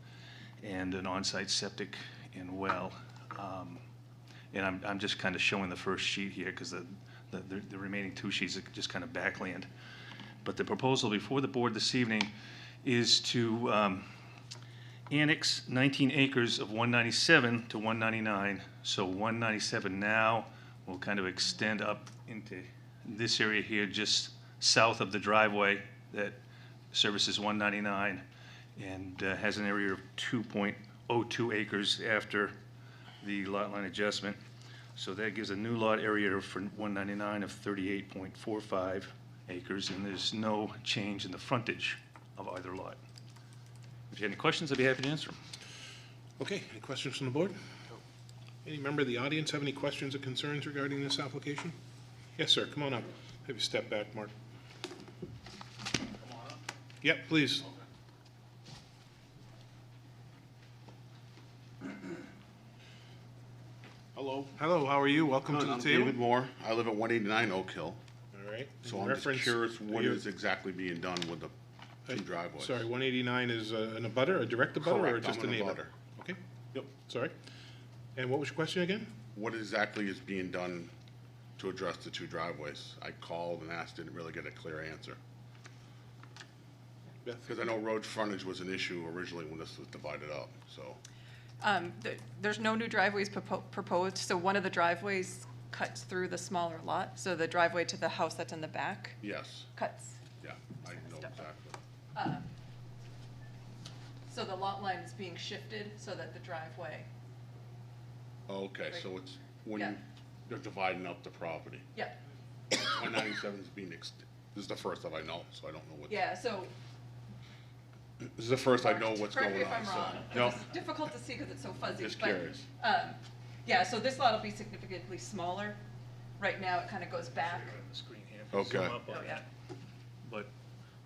and an on-site septic and well. Um, And I'm, I'm just kind of showing the first sheet here because the, the- the the remaining two sheets are just kind of backland. But the proposal before the board this evening is to um, annex 19 acres of 197 to 199. So 197 now will kind of extend up into this area here, just south of the driveway that services 199 and uh, has an area of 2.02 acres after the lot line adjustment. So that gives a new lot area for 199 of 38.45 acres, and there's no change in the frontage of either lot. If you have any questions, I'd be happy to answer them. Okay, any questions from the board? Any member of the audience have any questions or concerns regarding this application? Yes, sir, come on up. Have you step back, Mark? Yep, please. Hello. Hello, how are you? Welcome to the I'm table. David Moore. I live at 189 Oak Hill. All right. So in I'm just reference- curious what you- is exactly being done with the two driveways? Sorry, 189 is uh, an abutter, a direct abutter, or Correct, I'm just a an neighbor? abutter. Okay, Yep. sorry. And what was your question again? What exactly is being done to address the two driveways? I called and asked, didn't really get a clear answer. Beth? Because I know road frontage was an issue originally when this was divided up, so. Um, th- There's no new driveways propo- proposed, so one of the driveways cuts through the smaller lot, so the driveway to the house that's in the back Yes, cuts. yeah, I know Step up. exactly. So the lot line is being shifted so that the driveway, Okay, Right. so it's when Yeah. you- they're dividing up the property. yep, 197 is being, ex- this is the first that I know, so I don't know what. yeah, so. This is the first I know what's going on. Correct me if I'm so- wrong, No. it's difficult to see because it's so fuzzy. Just but, curious. um, Yeah, so this lot will be significantly smaller. Right now, it kind of goes back. The screen here, if you zoom Okay. up on Oh, yeah. it. But,